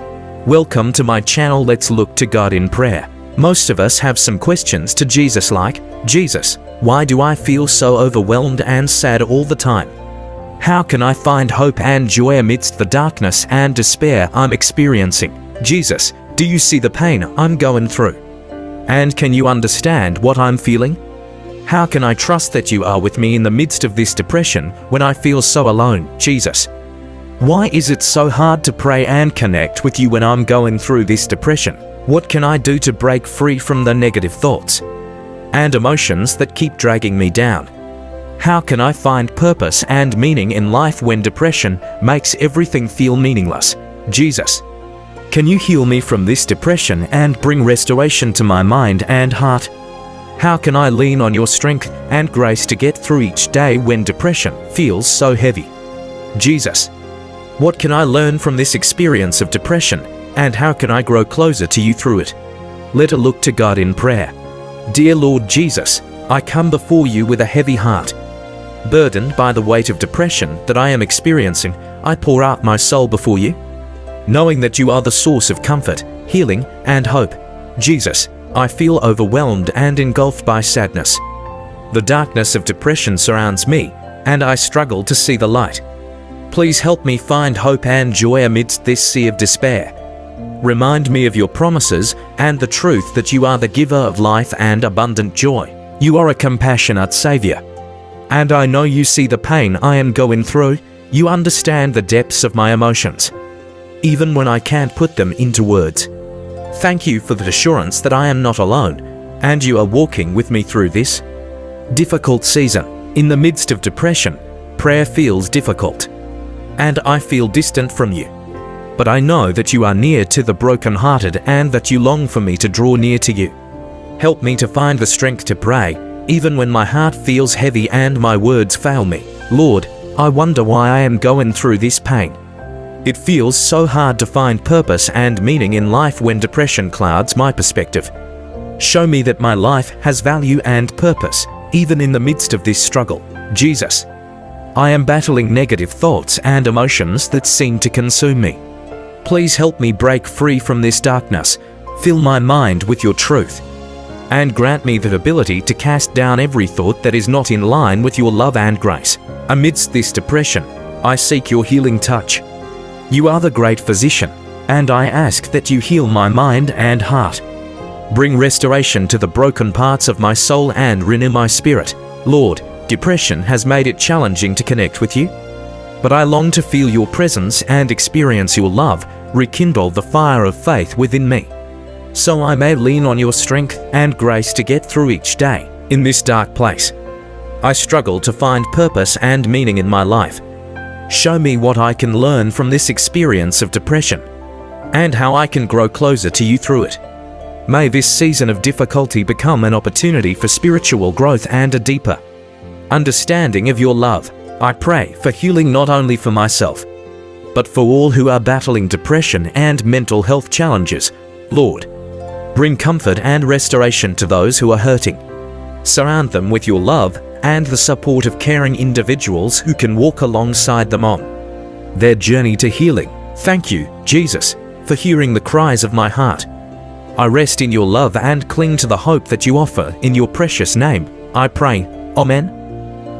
Welcome to my channel Let's Look to God in Prayer. Most of us have some questions to Jesus like, Jesus, why do I feel so overwhelmed and sad all the time? How can I find hope and joy amidst the darkness and despair I'm experiencing? Jesus, do you see the pain I'm going through? And can you understand what I'm feeling? How can I trust that you are with me in the midst of this depression when I feel so alone, Jesus? Why is it so hard to pray and connect with you when I'm going through this depression? What can I do to break free from the negative thoughts and emotions that keep dragging me down? How can I find purpose and meaning in life when depression makes everything feel meaningless? Jesus, can you heal me from this depression and bring restoration to my mind and heart? How can I lean on your strength and grace to get through each day when depression feels so heavy? Jesus, what can I learn from this experience of depression, and how can I grow closer to you through it? Let us look to God in prayer. Dear Lord Jesus, I come before you with a heavy heart. Burdened by the weight of depression that I am experiencing, I pour out my soul before you. Knowing that you are the source of comfort, healing, and hope. Jesus, I feel overwhelmed and engulfed by sadness. The darkness of depression surrounds me, and I struggle to see the light. Please help me find hope and joy amidst this sea of despair. Remind me of your promises and the truth that you are the giver of life and abundant joy. You are a compassionate Savior. And I know you see the pain I am going through. You understand the depths of my emotions, even when I can't put them into words. Thank you for the assurance that I am not alone, and you are walking with me through this difficult season. In the midst of depression, prayer feels difficult and I feel distant from you. But I know that you are near to the broken-hearted and that you long for me to draw near to you. Help me to find the strength to pray, even when my heart feels heavy and my words fail me. Lord, I wonder why I am going through this pain. It feels so hard to find purpose and meaning in life when depression clouds my perspective. Show me that my life has value and purpose, even in the midst of this struggle. Jesus, I am battling negative thoughts and emotions that seem to consume me. Please help me break free from this darkness, fill my mind with your truth, and grant me the ability to cast down every thought that is not in line with your love and grace. Amidst this depression, I seek your healing touch. You are the great physician, and I ask that you heal my mind and heart. Bring restoration to the broken parts of my soul and renew my spirit. Lord, Depression has made it challenging to connect with you. But I long to feel your presence and experience your love rekindle the fire of faith within me. So I may lean on your strength and grace to get through each day in this dark place. I struggle to find purpose and meaning in my life. Show me what I can learn from this experience of depression and how I can grow closer to you through it. May this season of difficulty become an opportunity for spiritual growth and a deeper, understanding of your love. I pray for healing not only for myself, but for all who are battling depression and mental health challenges. Lord, bring comfort and restoration to those who are hurting. Surround them with your love and the support of caring individuals who can walk alongside them on their journey to healing. Thank you, Jesus, for hearing the cries of my heart. I rest in your love and cling to the hope that you offer in your precious name. I pray. Amen.